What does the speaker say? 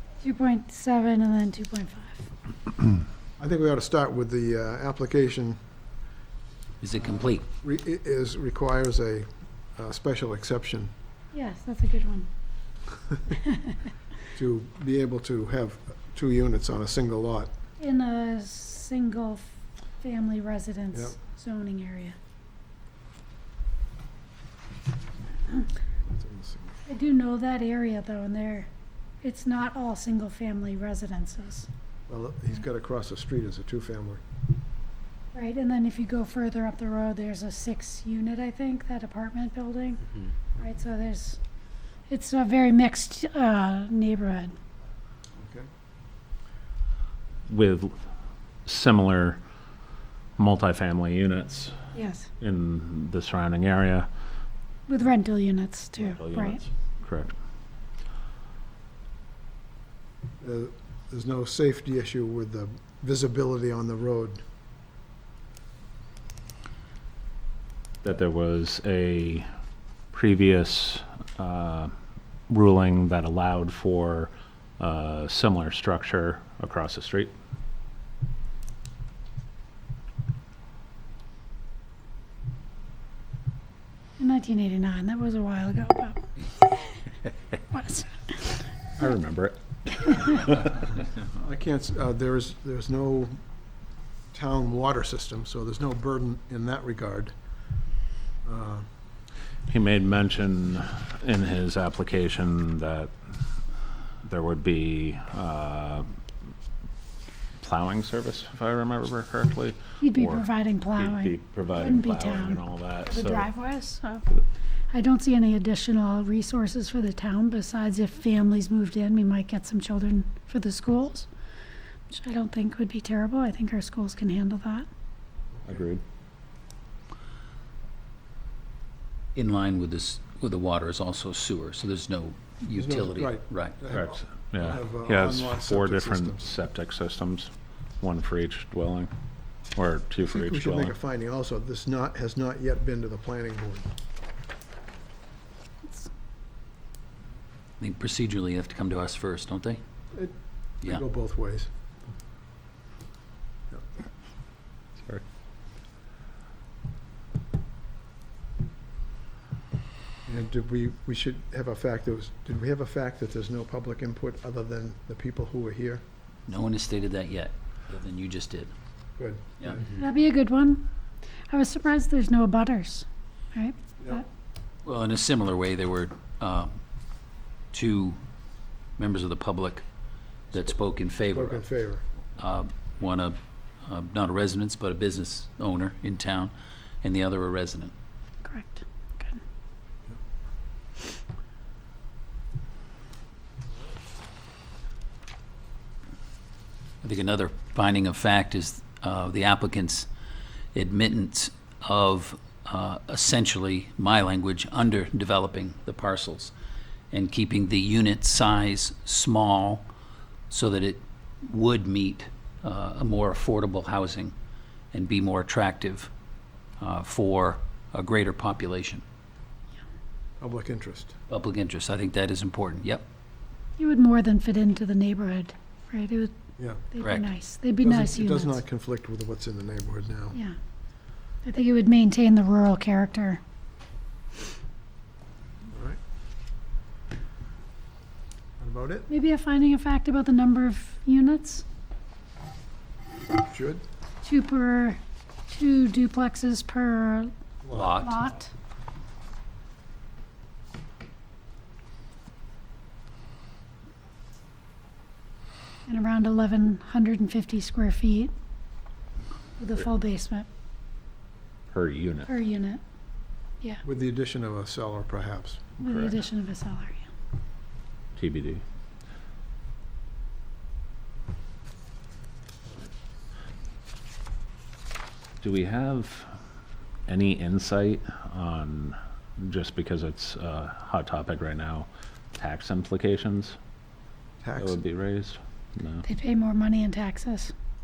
Two point seven and then two point five. I think we ought to start with the uh, application Is it complete? re- i- is, requires a uh, special exception Yes, that's a good one. to be able to have two units on a single lot. In a single f- family residence zoning area. I do know that area though, and there, it's not all single family residences. Well, he's got across the street as a two-family. Right, and then if you go further up the road, there's a six unit, I think, that apartment building. Mm-hmm. Right, so there's, it's a very mixed, uh, neighborhood. With similar multifamily units Yes. in the surrounding area. With rental units too, rental right? units. Correct. Uh, There's no safety issue with the visibility on the road. That there was a previous uh, ruling that allowed for a similar structure across the street. In nineteen eighty-nine, that was a while ago, but. was. I remember it. I can't, s- uh, there is, there's no town water system, so there's no burden in that regard. Uh, He made mention in his application that there would be uh, plowing service, if I remember correctly. He'd be Or providing He'd be plowing providing Wouldn't be plowing town. and all that, for the so. driveways, Oh. so. I don't see any additional resources for the town besides if families moved in, we might get some children for the schools, which I don't think would be terrible. I think our schools can handle that. Agreed. In line with this, with the water is also sewer, so there's no no- utility. right. Right. Correct, yeah. have, uh, He has on-lot four septic different systems. septic systems, one for each dwelling, or two I for think we each should make dwelling. a finding also, this not, has not yet been to the planning board. It's- I think procedurally, they have to come to us first, don't they? It- They Yeah. Go both ways. Sorry. And did we, we should have a fact, that was, did we have a fact that there's no public input other than the people who were here? No one has stated that yet, other than you just did. Good. Yeah. Mm-hmm. That'd be a good one. I was surprised there's no butters, right? Yeah. Well, in a similar way, there were uh, two members of the public that spoke in favor Vote in of. favor. uh, One, a, uh, not a resident, but a business owner in town, and the other a resident. Correct. Good. I think another finding of fact is uh, the applicant's admittance of uh, essentially, my language, underdeveloping the parcels and keeping the unit size small so that it would meet uh, a more affordable housing and be more attractive uh, for a greater population. Public interest. Public interest, I think that is important, yep. It would more than fit into the neighborhood, right? It would, Yeah. they'd be Correct. nice. They'd be Doesn't- nice It units. does not conflict with what's in the neighborhood now. Yeah. I think it would maintain the rural character. All right. That about it? Maybe a finding of fact about the number of units? Should? Two per, two duplexes per Lot, lot? And around eleven hundred and fifty square feet with a full basement Per unit. per unit, With the addition of a cellar perhaps. with the Correct. addition of a cellar, yeah. TBD. Do we have any insight on, just because it's a hot topic right now, tax implications that Tax, would be raised? No, They pay more money in taxes